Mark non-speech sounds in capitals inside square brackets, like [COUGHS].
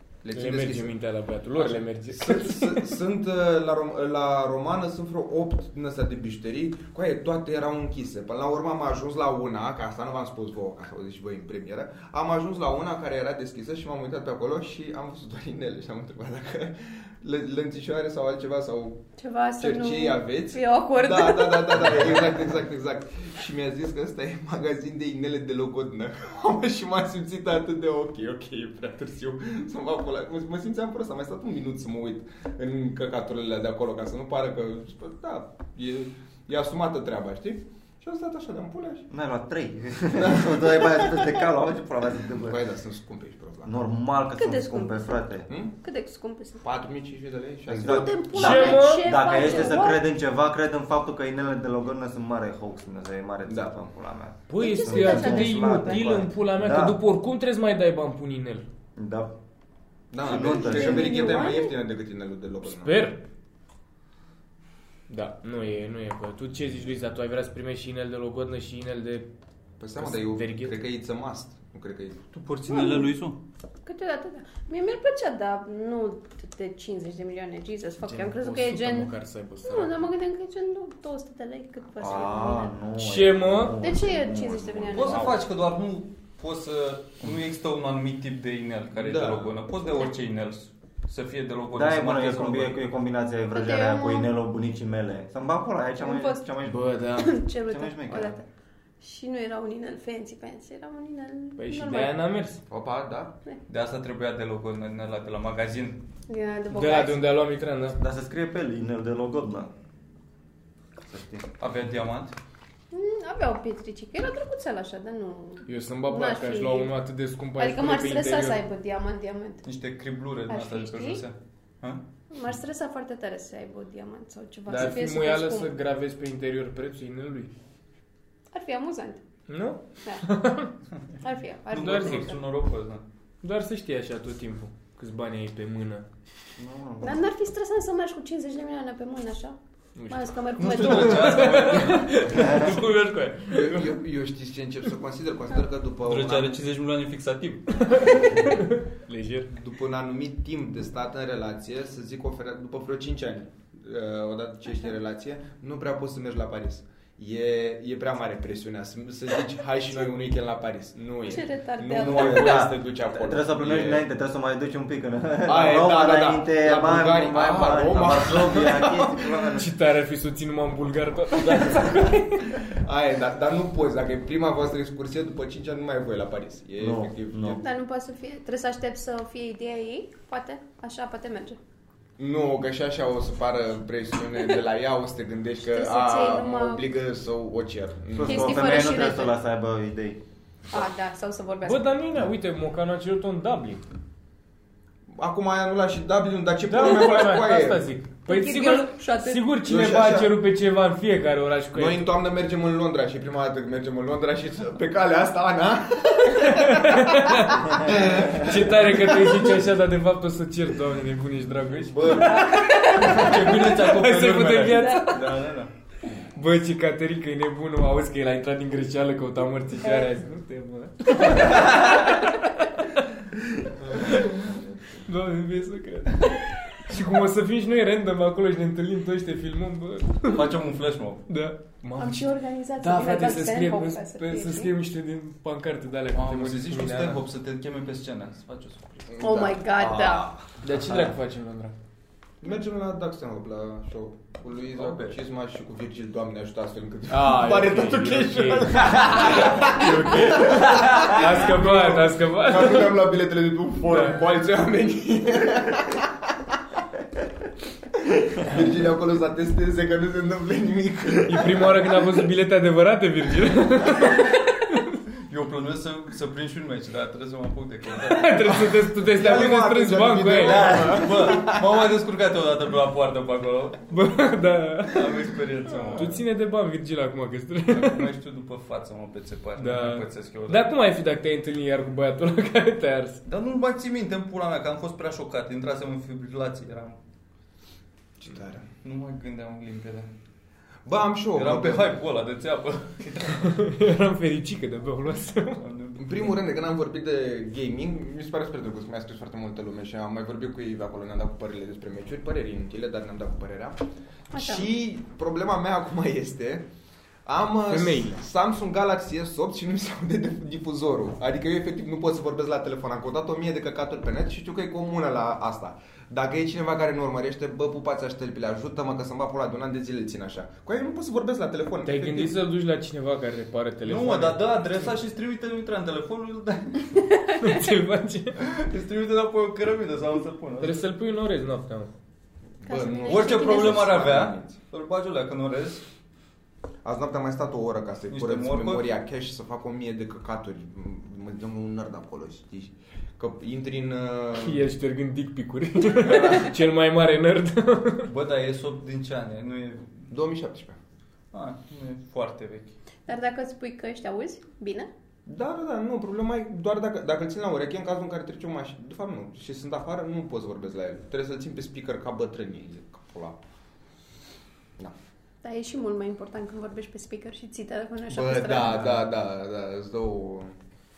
Le țin Le merge deschise. mintea la băiatul lor, le merge. Sunt, sunt- sunt uh, la, rom- la romană sunt vreo 8 din astea de bijuterii, cu aia toate erau închise. Până la urmă am ajuns la una, ca asta nu v-am spus vouă, ca să auziți și voi în premieră, am ajuns la una care era deschisă și m-am uitat pe acolo și am văzut doar inele și am întrebat dacă lă- lănțișoare sau altceva sau Ceva să nu... cercei aveți. Eu acord. Da, da, da, da, da, exact, exact, exact. Și mi-a zis că ăsta e magazin de inele de logodnă. [LAUGHS] și m-am simțit atât de ok, ok, e prea târziu să mă apula. Mă, mă simțeam prost, am mai stat un minut să mă uit în căcaturile alea de acolo, ca să nu pară că, da, e, e asumată treaba, știi? Și am stat așa de-am pula și... N-ai luat 3. Da, Tu ai mai peste cal, auzi ce pula mea se întâmplă. Băi, dar sunt scumpe și prost da. la... Normal că Cât de sunt scump? scumpe, frate. Hmm? [LAUGHS] Cât de scumpe sunt? 4500 de lei, 6 Exact. Putem pula Ce, mea, mă? ce Dacă face? este să What? cred în ceva, cred în faptul că inelele de logodnă sunt mare hoax, Dumnezeu, e mare Da. țapă în pula mea. Băi, De ce este sunt așa atât de de inutil slate? în pula mea, că Da. după oricum trebuie să mai dai bani pun inel. Da. Da, Și nu, nuntă. că verigheta e mai Milioane? ieftină decât inelul de logodnă. Sper. Da, nu e, nu e. Bă. Tu ce zici, Luisa? Tu ai vrea să primești și inel de logodnă și inel de... Păi seama, Că dar eu verighet. cred că e a must. Nu cred că e... Tu porți inele lui Isu? Câteodată, da. Mie mi-ar plăcea, dar nu de 50 de milioane. Jesus, fuck, eu am crezut că e 100 gen... Măcar să aibă Nu, sărac. dar mă gândeam că e gen 200 de lei cât poate să A, fie. Ah, nu. Ce, mă? nu, De ce e nu, 50 de nu. milioane? Poți [COUGHS] să Wow. faci, că doar nu poți să... Nu există un anumit tip de inel care Da. e de logonă. Poți de orice inel s- să fie de logonă. Da, să e bună, e, marcheze combi, logonă. e combinația e vrăjerea aia Eu- cu inelul bunicii mele. Să-mi bag pula, e cea mai, Nu pot. cea mai Bă, da. Cerută, Cea mai șmecheră. o dată. Și nu era un inel fancy, fancy, era un inel Păi și de normal. aia n-a mers. Opa, da? De asta trebuia de logonă din ăla de la magazin. Din alea de De la bogați. de unde a luat Mitran, da? Dar se scrie pe el, inel de da. logodna. Să știi. Avea diamant. Mm, Avea o pietricică. Era drăguțel așa, dar nu... Eu sunt baplat N-aș că aș fi- lua unul atât de scump aș Adică pune m-ar pe stresa să interior. aibă diamant, diamant. Niște criblure din Aș asta fi, de pe știi? josea. Ha? M-ar stresa foarte tare să aibă diamant sau ceva. Dar să ar fie fi super muială scump. să gravezi pe interior prețul inelului. Ar fi amuzant. Nu? Da. Ar fi. Ar Nu, fi. doar doar zic. zic. Sunt norocos, da. Doar să știi așa tot timpul câți bani ai pe [LAUGHS] mână. Nu, nu. Dar n-ar fi stresant să mergi cu 50 de milioane pe mână, așa? Nu Mai știu. ales că merg cu Nu știu metrou. de ce asta, mă. Nu știu cum mergi cu aia. Eu, eu știți ce încep să consider? Consider că după un, Drăgea are an, 50 milioane fixativ. Lejer. după un anumit timp de stat în relație, să zic oferă, după vreo 5 ani, uh, odată ce ești în relație, nu prea poți să mergi la Paris. E, e prea mare presiunea să, să zici hai și noi un weekend la Paris. Nu e. Ce retardat. nu, nu ai voie să te duci acolo. Da. Trebuie să E- primești înainte, trebuie să mai duci un pic în da, Roma da, da. înainte, La mai, Bulgarii, mai, ah, mai, Roma. la Varsovia, chestii, pula mea. Ce tare ar fi să o ții numai în bulgar tot. Aia, e, dar, dar nu poți. Dacă e prima voastră excursie, după 5 ani nu mai ai voie la Paris. E Nu, efectiv. nu. e- Dar nu poate să fie. Trebuie să aștept să fie ideea ei? Poate? Așa, poate merge. Nu, că și așa o să pară presiune de la ea, o să te gândești că Știi, să-ți a, iei mă numai- obligă să o cer. Plus că o Chestii fără femeie nu șirete. trebuie să o lasă să aibă idei. A, da, sau să vorbească. Bă, dar nu e nea. Uite, Mocan a cerut în Dublin. Acum ai anulat și Dublin, dar ce Da, probleme mă, faci cu asta aia? zic. Păi Chirghel sigur, și atât. sigur Eu și cineva așa. a cerut pe ceva în fiecare oraș cu Noi în el. toamnă mergem în Londra și e prima dată când mergem în Londra și pe calea asta, Ana, Ce tare că te zici așa, dar de fapt o să cer, doamne, nebuni, ești dragoși. bă, Ce bine ți-a Hai să-i putem viața. Da, da, da. Bă, ce Caterica e nebună, mă auzi că el a intrat din greșeală, căuta mărțișoarea, a zis, nu te [LAUGHS] mă. Doamne, nu vei să cred. și cum o să fim și noi random acolo și ne întâlnim toți și te filmăm, bă, [LAUGHS] Facem un flash mob. da. Am și organizat Da, să vină frate, toți să scriem, Stanhope să, ca fie, să știi? scriem niște din pancarte de alea. câte Mamă, mă să zici un mâine, stand Ana. up să te cheme pe scenă, să faci o surpriză. Oh my god, da. Dar ce dracu facem, Londra? Mergem la Duck Stand-up, la show cu lui Iza, Ok. cu Cizma și cu Virgil, Doamne ajută astfel încât [LAUGHS] [LAUGHS] Ah, pare totul casual. A scăpat, a scăpat. Că nu am luat biletele de pe un Da. forum cu alți [LAUGHS] oameni. Virgil acolo să testeze că nu se întâmplă nimic. E prima oară când a văzut bilete adevărate, Virgil. Eu plănuiesc să, să prind și un meci, dar trebuie să mă apuc de căutat. [LAUGHS] Trebuie să te, tu te stai Ia-l, până mă, strâns eh? atunci, bani cu video. ei. da. Bă, m-am mai descurcat odată pe la poartă pe acolo. Bă, da. Am experiență, mă. Tu ține de bani, Virgil, acum că stă- Acum mai știu după față, mă, pe ce parte. Da. Da. Pățesc eu. Dar cum ai fi dacă te-ai întâlnit iar cu băiatul ăla care te-a ars? Dar nu-l mai țin minte în pula mea, că am fost prea șocat. Intrasem în fibrilație, eram... Ce tare. Nu mai gândeam în limpede. Bă, am și eu. Eram mă, pe hype-ul ăla de țeapă. Eram fericit că de-abia o luasem. În primul rând, de când am vorbit de gaming, mi se pare super drăguț, mi-a scris foarte multă lume și am mai vorbit cu ei acolo, ne-am dat cu părerile despre meciuri, păreri inutile, dar ne-am dat cu părerea. Așa. Și problema mea acum este, am uh, Femeile. Samsung Galaxy S8 și nu mi se aude de- difuzorul. Adică eu efectiv nu pot să vorbesc la telefon. Am căutat o mie de căcaturi pe net și știu că e comună la asta. Dacă e cineva care nu urmărește, bă, pupați aștelpile, ajută-mă că să-mi va pula de un an de zile îl țin așa. Cu aia eu nu pot să vorbesc la telefon. Te-ai efectiv. gândit să-l duci la cineva care repară Nu, telefonul? mă, [LAUGHS] dar da adresa și îți trimite nu intra în telefonul, [LAUGHS] da. Ți-l face? îți trimite înapoi o cărămidă sau un săpun. Trebuie să-l pui în orez noaptea, mă. Ca să nu. vină și Orice chinezul. problemă ar avea, îl bagi alea când orezi. Azi noapte am mai stat o oră ca să-i Niște curăț morcovi? memoria cache și să fac o mie de căcaturi. M- Mă dăm un nerd acolo, știi? Că intri în... uh, El ștergând dick picuri. Cel mai mare nerd. Bă, dar e sub din ce an e? Nu e... 2017. A, nu e foarte vechi. Dar dacă îți pui căști, auzi? Bine? Da, da, da, nu, problema e doar dacă, dacă îl țin la ureche în cazul în care trece o mașină. De fapt nu, și sunt afară, nu pot să vorbesc la el. Trebuie să-l țin pe speaker ca bătrânii, zic, ca pula. Da. Dar e și mult mai important când vorbești pe speaker și ții telefonul așa pe Bă, stradă. da, da, da, da, îți dau...